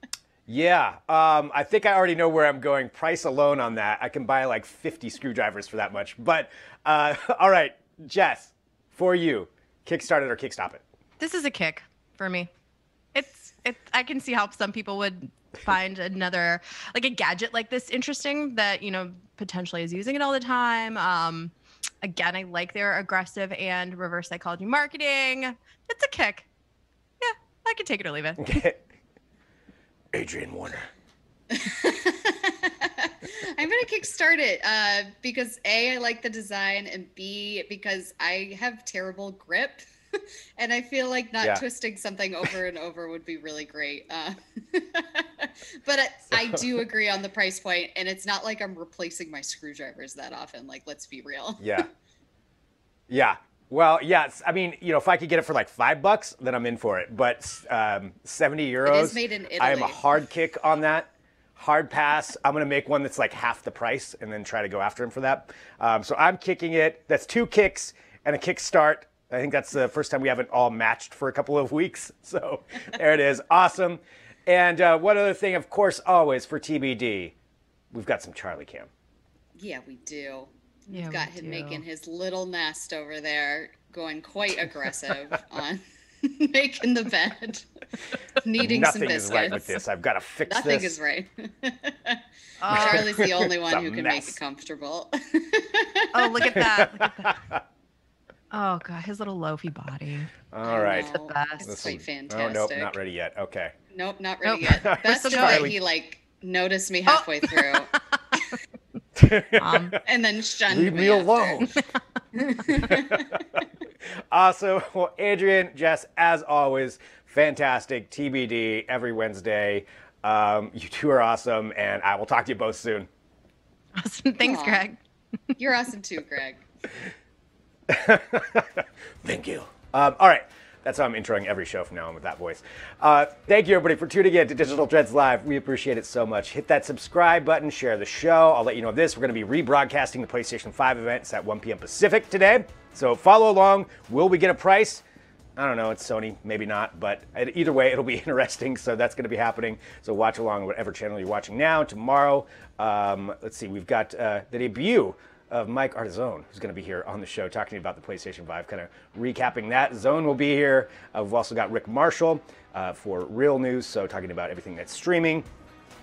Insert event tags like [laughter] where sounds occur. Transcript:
Yeah, um, I think I already know where I'm going. Price alone on that, I can buy like 50 screwdrivers for that much. But uh, [laughs] all right, Jess, for you, kickstart it or kickstop it. This is a kick for me. It's it. I can see how some people would find another like a gadget like this interesting that you know potentially is using it all the time. Um, again, I like their aggressive and reverse psychology marketing. It's a kick. Yeah, I can take it or leave it. [laughs] Adrien Warner. [laughs] I'm gonna kickstart it uh, because a I like the design and b because I have terrible grip, [laughs] and I feel like not Yeah. twisting something over and over would be really great. Uh, [laughs] but I, I do agree on the price point, and it's not like I'm replacing my screwdrivers that often. Like, let's be real. Yeah. Yeah. Well, yeah. it's- I mean, you know, if I could get it for like five bucks, then I'm in for it. But um, 70 euros. made in I am a hard kick on that. Hard pass. I'm gonna make one that's like half the price, and then try to go after him for that. Um, so I'm kicking it. That's two kicks and a kick start. I think that's the first time we haven't all matched for a couple of weeks. [laughs] So there it is. Awesome. And uh, one other thing, of course, always for TBD, we've got some Charlie Cam. Yeah, we do. Yeah, We've we got him do. making his little nest over there, going quite aggressive [laughs] on [laughs] making the bed, [laughs] needing Nothing some is right with this. I've got to fix this. Nothing this. is right. Oh. Charlie's the only one who can make it comfortable. Oh, look at that. Look at that. Oh god, his little loafy body. All right. the best. It's This will- quite fantastic. Oh, nope, not ready yet. Okay. Nope, not ready Nope. yet. Best still is that he like noticed me Oh. halfway through Um, [laughs] and then shunned Leave me after. alone. [laughs] awesome. Well, Adrien, Jess, as always, fantastic. TBD every Wednesday. Um, you two are awesome, and I will talk to you both soon. awesome. Thanks, Aw. Greg. You're awesome too, Greg. [laughs] Thank you. Um, all right. That's how I'm introing every show from now on with that voice. Uh, thank you, everybody, for tuning in to Digital Trends Live. We appreciate it so much. Hit that subscribe button, share the show. I'll let you know of this. We're going to be rebroadcasting the PlayStation 5 event. It's at 1 p.m. Pacific today. So follow along. Will we get a price? I don't know. It's Sony, maybe not, but either way, [laughs] it'll be interesting. So that's going to be happening. So watch along whatever channel you're watching now. Tomorrow, um, let's see, we've got uh, the debut of Mike Artizone, who's going to be here on the show talking about the PlayStation 5, kind of recapping that. Zone will be here. Uh, we've also got Rick Marshall uh, for Real News, so talking about everything that's streaming.